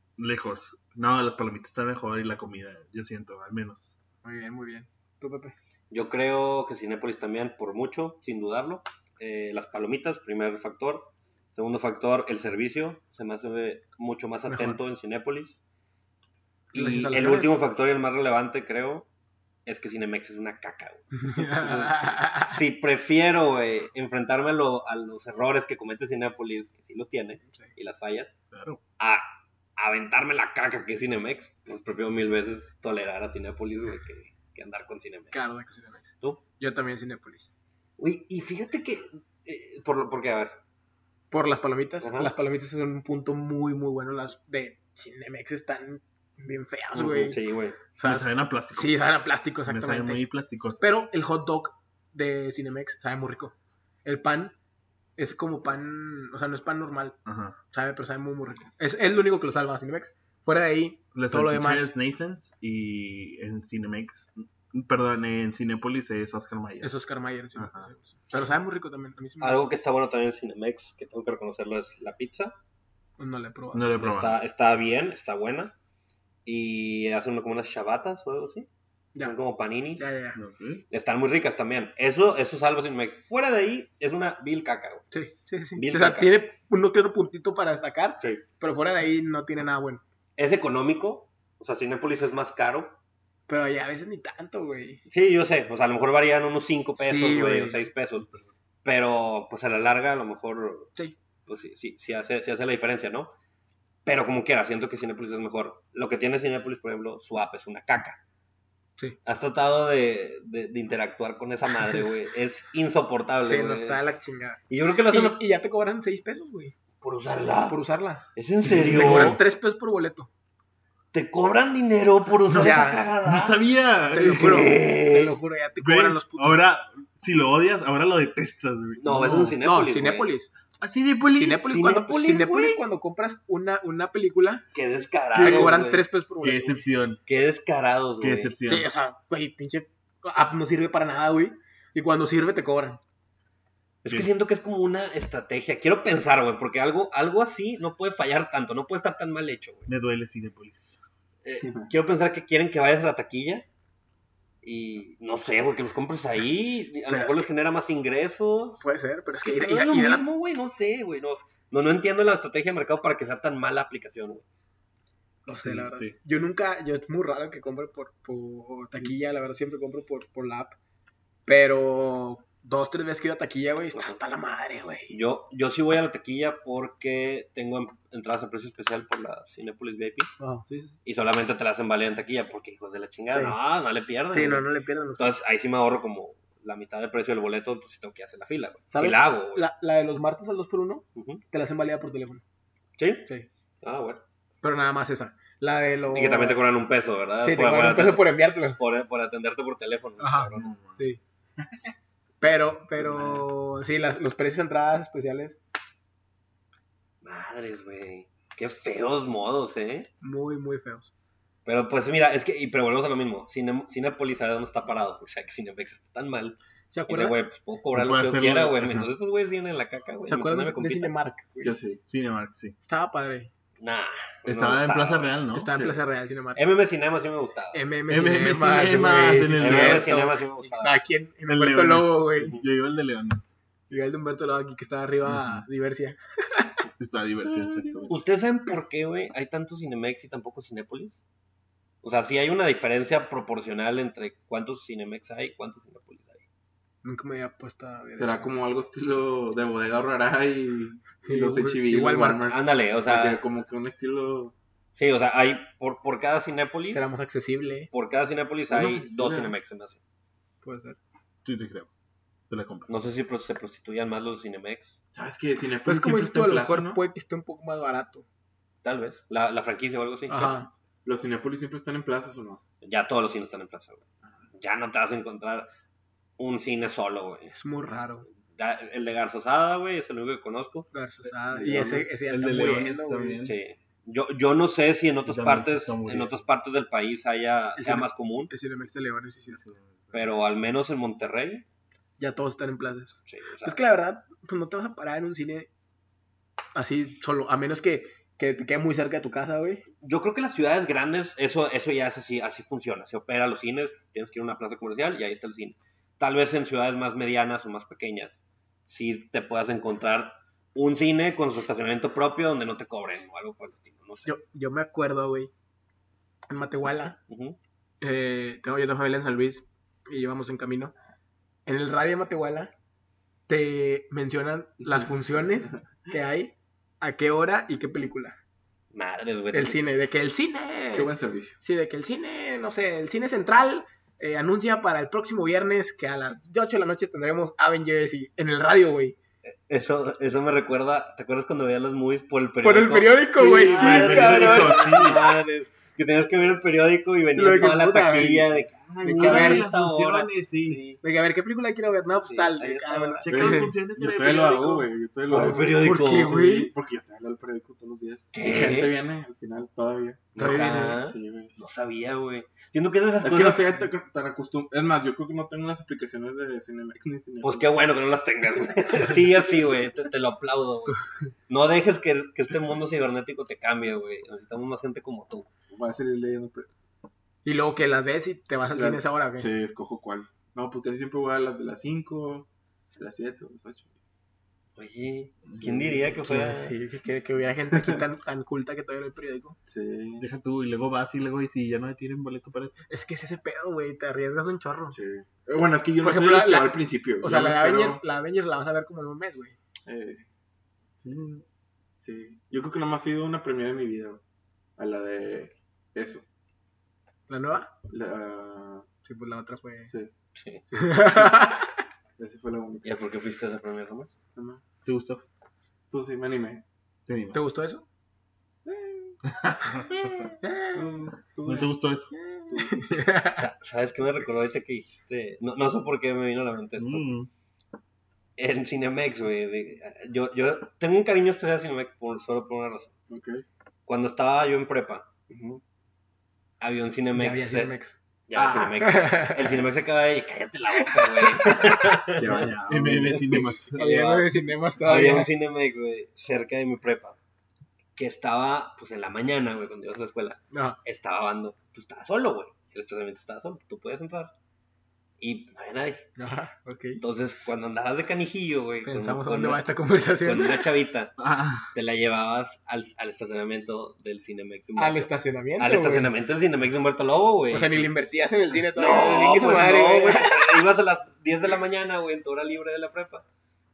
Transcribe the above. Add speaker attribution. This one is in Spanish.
Speaker 1: Lejos. No, las palomitas están mejor y la comida, yo siento, al menos.
Speaker 2: Muy bien, muy bien. Tú, Pepe.
Speaker 3: Yo creo que Cinépolis también, por mucho, sin dudarlo. Eh, las palomitas, primer factor. Segundo factor, el servicio. Se me hace mucho más
Speaker 2: Mejor.
Speaker 3: atento en Cinépolis.
Speaker 2: Las
Speaker 3: Y el
Speaker 2: instalaciones.
Speaker 3: último factor y el más relevante, creo, es que Cinemex es una caca. güey. Si prefiero güey, enfrentarme a, lo- a los errores que comete Cinépolis, que sí los tiene,
Speaker 2: Sí.
Speaker 3: y las fallas,
Speaker 1: Claro.
Speaker 3: a aventarme la caca que es Cinemex, pues prefiero mil veces tolerar a Cinépolis güey, que, que andar con Cinemex.
Speaker 2: Claro, de Cinemex.
Speaker 3: ¿Tú?
Speaker 2: Yo también Cinépolis.
Speaker 3: Uy, y fíjate que, eh, por, lo- porque, a ver,
Speaker 2: Por las palomitas.
Speaker 3: Ajá.
Speaker 2: Las palomitas son un punto muy, muy bueno. Las de Cinemex están bien feas,
Speaker 3: Ujú,
Speaker 2: Ah, güey.
Speaker 3: Sí, güey.
Speaker 2: O sea,
Speaker 1: me saben a plástico.
Speaker 2: sí, saben a plástico,
Speaker 1: Me saben
Speaker 2: exactamente.
Speaker 1: muy plásticos.
Speaker 2: Pero el hot dog de Cinemex sabe muy rico. El pan es como pan, o sea, no es pan normal,
Speaker 1: Ajá.
Speaker 2: sabe, pero sabe muy, muy rico. Es, es lo único que lo salva a Cinemex. Fuera de ahí,
Speaker 1: Las
Speaker 2: Todo lo
Speaker 1: salchichas Nathan's y en Cinemex, perdón, en Cinepolis es Oscar Mayer.
Speaker 2: es Oscar Mayer. sí,
Speaker 1: Ajá.
Speaker 2: sí. Pero sabe muy rico también. A mí sí me
Speaker 3: Algo que está bueno también en Cinemex, que tengo que reconocerlo, es la pizza.
Speaker 2: gusta. No le he probado.
Speaker 1: No lo he
Speaker 3: Está,
Speaker 1: probado.
Speaker 3: está bien, está buena. Y hacen como unas chabatas o algo así.
Speaker 2: Ya,
Speaker 3: Son como paninis.
Speaker 2: ya, ya, ya.
Speaker 1: Ok.
Speaker 3: Están muy ricas también. Eso, eso salva Cinemex. Fuera de ahí, es una vil caca, güey.
Speaker 2: Sí, sí, sí, sí.
Speaker 3: Bill
Speaker 2: O sea,
Speaker 3: Caca.
Speaker 2: tiene uno que otro puntito para destacar,
Speaker 3: Sí.
Speaker 2: pero fuera de ahí no tiene nada bueno.
Speaker 3: Es económico. O sea, Cinépolis es más caro.
Speaker 2: Pero ya a veces ni tanto, güey.
Speaker 3: Sí, yo sé. O sea, a lo mejor varían unos 5 pesos,
Speaker 2: Sí,
Speaker 3: güey, o
Speaker 2: güey.
Speaker 3: 6 pesos. Pero, pues a la larga, a lo mejor.
Speaker 2: Sí.
Speaker 3: Pues sí, sí, sí hace, sí hace la diferencia, ¿no? Pero como quiera, siento que Cinepolis es mejor. Lo que tiene Cinepolis, por ejemplo, su app es una caca.
Speaker 2: Sí.
Speaker 3: Has tratado de, de- de interactuar con esa madre, güey. Es insoportable,
Speaker 2: Se
Speaker 3: güey.
Speaker 2: nos está la chingada.
Speaker 3: Y yo creo que lo hacen
Speaker 2: Y, y ya te cobran 6 pesos, güey,
Speaker 3: por usarla.
Speaker 2: por usarla.
Speaker 3: ¿Es en
Speaker 2: Te cobran
Speaker 3: serio?
Speaker 2: 3 pesos por boleto.
Speaker 3: ¿Te cobran dinero por usar
Speaker 2: Ya,
Speaker 3: esa cagada?
Speaker 1: No sabía.
Speaker 2: Ah. Te lo juro,
Speaker 3: ¿Qué?
Speaker 2: te lo juro, ya te
Speaker 1: ¿Ves?
Speaker 2: cobran los putos.
Speaker 1: Ahora, si lo odias, ahora lo detestas, güey.
Speaker 3: No, es un
Speaker 2: No,
Speaker 3: Cinépolis. Cinepolis.
Speaker 2: Cinépolis.
Speaker 1: ¿Ah, Cinépolis.
Speaker 2: Cinépolis, cuando,
Speaker 3: Cinépolis,
Speaker 2: Cinépolis
Speaker 3: güey.
Speaker 2: cuando compras una, una película,
Speaker 3: Qué
Speaker 2: te
Speaker 3: descarados.
Speaker 2: cobran
Speaker 3: Ah, güey.
Speaker 2: 3 pesos por
Speaker 1: Qué
Speaker 2: boleto. güey.
Speaker 1: decepción.
Speaker 3: Qué descarados,
Speaker 1: Qué
Speaker 3: güey.
Speaker 1: decepción.
Speaker 2: Sí, o sea, güey, pinche app no sirve para nada, güey. Y cuando sirve te cobran.
Speaker 3: Es que
Speaker 1: Sí.
Speaker 3: siento que es como una estrategia. Quiero pensar, güey, porque algo, algo así no puede fallar tanto, no puede estar tan mal hecho, güey.
Speaker 1: Me duele Cinépolis.
Speaker 3: Eh, quiero pensar que quieren que vayas a la taquilla y no sé, güey, que los compres ahí. A
Speaker 2: Pero
Speaker 3: lo
Speaker 2: es
Speaker 3: mejor les genera más ingresos.
Speaker 2: Puede ser, pero es que
Speaker 3: No
Speaker 2: ir,
Speaker 3: es lo mismo, güey, no sé, güey. No, no, no entiendo la estrategia de mercado para que sea tan mala aplicación, güey.
Speaker 2: No sé,
Speaker 1: Sí,
Speaker 2: la verdad.
Speaker 1: sí.
Speaker 2: Yo nunca, yo es muy raro que compre por, por taquilla, la verdad siempre compro por, por la app. Pero dos, tres veces que he ido a taquilla, güey, está
Speaker 3: Ajá.
Speaker 2: hasta la madre, güey.
Speaker 3: Yo, yo sí voy a la taquilla porque tengo en- entradas a precio especial por la Cinepolis VIP
Speaker 2: Ah,
Speaker 3: y solamente te la hacen valer en taquilla porque hijos de la chingada,
Speaker 2: Sí.
Speaker 3: no, no le pierdan.
Speaker 2: Sí,
Speaker 3: güey.
Speaker 2: no, no le pierdan los...
Speaker 3: Entonces ahí sí me ahorro como la mitad del precio del boleto, entonces tengo que hacer la fila, güey.
Speaker 2: ¿Sabes?
Speaker 3: Sí la hago, güey.
Speaker 2: La, la de los martes al 2x1
Speaker 3: Ujú.
Speaker 2: te la hacen valida por teléfono.
Speaker 3: ¿Sí?
Speaker 2: Sí.
Speaker 3: Ah, bueno.
Speaker 2: Pero nada más esa. La de los...
Speaker 3: Y que también te cobran un peso, ¿verdad?
Speaker 2: Sí, te
Speaker 3: Por-
Speaker 2: cobran un
Speaker 3: por-
Speaker 2: peso por enviártelo.
Speaker 3: por, por atenderte por teléfono.
Speaker 2: Ajá.
Speaker 3: cabrones.
Speaker 2: Sí. Pero, pero, sí, las, los precios de entradas especiales,
Speaker 3: Madres, güey. Qué feos modos, ¿eh?
Speaker 2: muy, muy feos.
Speaker 3: Pero pues mira, es que, y, pero volvemos a lo mismo. Cine, Cinepolis sabe dónde está parado. O sea, que Cinemex está tan mal.
Speaker 2: ¿Se
Speaker 3: Y dice,
Speaker 2: acuerdan,
Speaker 3: güey, pues puedo cobrar
Speaker 1: No
Speaker 3: lo
Speaker 1: puede
Speaker 3: que yo
Speaker 1: hacerlo,
Speaker 3: quiera, güey.
Speaker 1: ajá.
Speaker 3: Entonces estos güeyes vienen en la caca, güey.
Speaker 2: ¿se acuerdan
Speaker 3: Mientras no
Speaker 2: de,
Speaker 3: me
Speaker 2: de
Speaker 3: compitan.
Speaker 2: Cinemark? güey?
Speaker 4: Yo sí.
Speaker 1: Cinemark, sí.
Speaker 2: Estaba padre.
Speaker 3: Nah. no me
Speaker 1: Estaba en
Speaker 3: gustaba,
Speaker 1: Plaza
Speaker 3: güey.
Speaker 1: Real, ¿no?
Speaker 2: Estaba en
Speaker 4: Sí.
Speaker 2: Plaza Real Cinemark.
Speaker 3: MM Cinema sí me gustaba.
Speaker 2: MM
Speaker 1: MM
Speaker 2: Cinemas,
Speaker 1: Cinemas,
Speaker 2: güey,
Speaker 1: en
Speaker 2: sí,
Speaker 1: el
Speaker 2: cierto.
Speaker 3: MM Cinema sí me
Speaker 2: Está
Speaker 3: gustaba.
Speaker 2: aquí en, en
Speaker 1: El
Speaker 2: Humberto
Speaker 1: Leones.
Speaker 2: Lobo, güey.
Speaker 1: Yo iba al de Leones.
Speaker 2: Y el de Humberto Lobo aquí que estaba arriba, Diversia.
Speaker 1: Está diversión, exactamente.
Speaker 3: ¿Ustedes saben por qué, güey, hay tanto Cinemex y tampoco Cinépolis? O sea, sí hay una diferencia proporcional entre cuántos Cinemex hay y cuántos Cinépolis hay.
Speaker 2: Nunca me había puesto a ver.
Speaker 4: Será
Speaker 2: eso.
Speaker 4: como algo estilo de bodega horrera y, y
Speaker 2: Sí,
Speaker 4: los
Speaker 2: güey.
Speaker 4: HB.
Speaker 2: Y Walmart.
Speaker 3: Ándale, Ah, o
Speaker 4: O sea,
Speaker 3: sea,
Speaker 4: como que un estilo.
Speaker 3: sí, o sea, hay por, por cada Cinépolis,
Speaker 2: Será más accesible, eh,
Speaker 3: por cada Cinépolis
Speaker 4: No
Speaker 3: hay
Speaker 4: sé si
Speaker 3: dos
Speaker 4: sea.
Speaker 3: Cinemex en Asia.
Speaker 2: puede ser.
Speaker 1: Sí, te creo. Te la compro.
Speaker 3: No sé si pro- se prostituyan más los Cinemex,
Speaker 4: ¿Sabes qué?
Speaker 2: Pero
Speaker 4: Cinepolis
Speaker 2: es Pues como
Speaker 4: siempre
Speaker 2: dices
Speaker 4: está
Speaker 2: tú, a
Speaker 4: en
Speaker 2: lo
Speaker 4: plaza,
Speaker 2: mejor
Speaker 4: ¿no?
Speaker 2: puede que esté un poco más barato.
Speaker 3: tal vez, la, la franquicia o algo así.
Speaker 2: Ajá.
Speaker 4: Los Cinepolis siempre están en plazas o no.
Speaker 3: Ya todos los cines están en plaza, güey. Ya no te vas a encontrar un cine solo, güey.
Speaker 2: Es muy raro.
Speaker 3: Ya, El de Garzazada, güey, es el único que conozco.
Speaker 2: Versus, ah,
Speaker 4: El
Speaker 2: y ese,
Speaker 4: Leones,
Speaker 2: ese ya
Speaker 1: el
Speaker 2: está
Speaker 1: de Leones
Speaker 2: muriendo, güey.
Speaker 1: también.
Speaker 3: Sí. Yo, yo no sé si en otras
Speaker 1: También
Speaker 3: partes
Speaker 1: está muy
Speaker 3: en
Speaker 1: bien.
Speaker 3: otras partes del país haya
Speaker 2: Y
Speaker 3: sea
Speaker 2: Cine-
Speaker 3: más común,
Speaker 2: El Cinemex de Leones, sí, cierto.
Speaker 3: pero al menos en Monterrey,
Speaker 2: Ya todos están en plazas.
Speaker 3: sí, o sea,
Speaker 2: Es que la verdad, pues no te vas a parar en un cine así solo, a menos que, que te quede muy cerca de tu casa, güey.
Speaker 3: yo creo que las ciudades grandes eso eso ya es así, así funciona, se opera los cines, tienes que ir a una plaza comercial y ahí está el cine. Tal vez en ciudades más medianas o más pequeñas sí te puedas encontrar un cine con su estacionamiento propio donde no te cobren o algo por el estilo, no sé.
Speaker 2: Yo, yo me acuerdo, güey, en Matehuala,
Speaker 3: Ujú.
Speaker 2: eh, tengo yo tengo familia en San Luis y llevamos en camino. En el radio de Matehuala te mencionan las funciones que hay, a qué hora y qué película.
Speaker 3: Madres, güey.
Speaker 2: El cine, de que el cine.
Speaker 4: Qué buen servicio.
Speaker 2: Sí, de que el cine, no sé, el cine central eh, anuncia para el próximo viernes que a las 8 de la noche tendremos Avengers y en el radio, güey.
Speaker 3: Eso eso me recuerda, ¿te acuerdas cuando veías las movies por el periódico?
Speaker 2: Por el periódico, güey, sí,
Speaker 3: madre,
Speaker 2: cabrón.
Speaker 3: sí, madre. Que tenías que ver el periódico y
Speaker 2: Lo
Speaker 3: venía
Speaker 2: que
Speaker 3: toda la
Speaker 2: puta,
Speaker 3: taquilla de que, ay,
Speaker 2: De que
Speaker 3: mira,
Speaker 2: a ver
Speaker 3: esta hora.
Speaker 1: sí.
Speaker 3: Sí.
Speaker 2: De que a ver qué película quiero ver, no, pues
Speaker 3: Sí,
Speaker 2: tal,
Speaker 3: ahí
Speaker 2: de
Speaker 3: está,
Speaker 2: cada-
Speaker 3: ¿verdad?
Speaker 1: Checa las funciones en
Speaker 4: Yo
Speaker 1: el
Speaker 4: todavía lo hago,
Speaker 1: periódico.
Speaker 4: güey. Yo todavía
Speaker 3: Por el
Speaker 4: lo hago.
Speaker 3: periódico.
Speaker 2: ¿Por qué,
Speaker 4: Sí,
Speaker 2: güey?
Speaker 4: porque yo todavía leo el periódico todos los días.
Speaker 3: ¿Qué?
Speaker 4: La
Speaker 2: ¿Eh?
Speaker 4: gente viene al final todavía.
Speaker 3: Ajá.
Speaker 2: Todavía
Speaker 4: Sí, güey.
Speaker 3: No sabía, güey. Siento que es de esas
Speaker 4: Es que no
Speaker 3: cosas.
Speaker 4: estoy tan- tan acostumbrado. Es más, yo creo que no tengo las aplicaciones de Cinemex ni Cinepolis.
Speaker 3: Pues qué bueno que no las tengas. güey. sí, así, güey. Te, te lo aplaudo, güey. No dejes que, que este mundo cibernético te cambie, güey. Necesitamos más gente como tú.
Speaker 4: Voy a seguir leyendo. pero-
Speaker 2: Y luego que las ves y te vas al
Speaker 4: Claro.
Speaker 2: cine a esa hora, güey.
Speaker 4: Sí, escojo cuál. No, pues casi siempre voy a las de las 5, de las 7, las 8.
Speaker 3: Oye, ¿quién diría que fuera?
Speaker 2: Sí, que- que, que hubiera gente aquí tan, tan culta que todavía ve el periódico.
Speaker 4: Sí.
Speaker 1: Deja tú y luego vas y luego y si ya no me tienen boleto para eso.
Speaker 2: Es que es ese pedo, güey, te arriesgas un chorro.
Speaker 4: Sí. Eh, Bueno, es que yo
Speaker 2: Por
Speaker 4: no
Speaker 2: ejemplo,
Speaker 4: soy los que
Speaker 2: la-
Speaker 4: va al principio.
Speaker 2: O sea,
Speaker 4: Yo
Speaker 2: la de,
Speaker 4: me espero,
Speaker 2: Avengers, la de Avengers la vas a ver como en un mes, güey.
Speaker 4: eh,
Speaker 1: Mm,
Speaker 4: sí. Yo creo que nomás ha sido una premiere de mi vida. güey. A la de eso.
Speaker 2: ¿La nueva?
Speaker 4: La...
Speaker 2: Sí, pues la otra fue...
Speaker 4: Sí.
Speaker 3: Sí.
Speaker 4: Esa fue la única.
Speaker 3: ¿Ya por qué fuiste a esa primera Tomás?
Speaker 4: Nomás.
Speaker 1: ¿Te gustó?
Speaker 4: Pues sí, me animé.
Speaker 1: Te animo.
Speaker 2: ¿Te gustó eso?
Speaker 4: Mm, tú,
Speaker 1: ¿No te gustó eso?
Speaker 3: Sa- ¿Sabes qué me recordó ahorita que dijiste? No, no sé por qué me vino a la mente esto.
Speaker 1: Mm,
Speaker 3: En Cinemex, güey. de- Yo, yo tengo un cariño especial a Cinemex por, solo por una razón.
Speaker 4: Ok.
Speaker 3: Cuando estaba yo en prepa,
Speaker 4: Ujú.
Speaker 3: había un
Speaker 2: Ya
Speaker 3: Cinemex.
Speaker 2: había
Speaker 3: eh,
Speaker 2: Cinemex.
Speaker 3: ya había
Speaker 2: Ah.
Speaker 3: Cinemex. El Cinemex se acaba de... Cállate la boca, güey.
Speaker 4: Qué vaya.
Speaker 1: MM Cinemas.
Speaker 3: Había
Speaker 2: Había de Cinemas
Speaker 3: había
Speaker 2: todavía.
Speaker 3: un Cinemex, güey, cerca de mi prepa. Que estaba, pues en la mañana, güey, cuando ibas a la escuela.
Speaker 2: No,
Speaker 3: Estaba bando. Tú estabas solo, güey. El estacionamiento estaba solo. Tú puedes entrar. Y no había nadie.
Speaker 2: ajá, ok.
Speaker 3: Entonces, cuando andabas de canijillo, güey. con-
Speaker 2: Pensamos a
Speaker 3: con
Speaker 2: dónde
Speaker 3: una-
Speaker 2: va esta
Speaker 3: Con
Speaker 2: conversación.
Speaker 3: una chavita.
Speaker 1: Ah,
Speaker 3: te la llevabas al, al estacionamiento del Cinemex. de Humberto-
Speaker 2: Al estacionamiento,
Speaker 3: al
Speaker 2: güey.
Speaker 3: estacionamiento del Cinemex de Humberto Lobo, güey.
Speaker 2: O sea, ni le invertías en el cine
Speaker 3: no,
Speaker 2: todavía. ni que
Speaker 3: pues
Speaker 2: su madre,
Speaker 3: no,
Speaker 2: güey.
Speaker 3: güey. pues, ibas a las 10 de la mañana, güey, en tu hora libre de la prepa.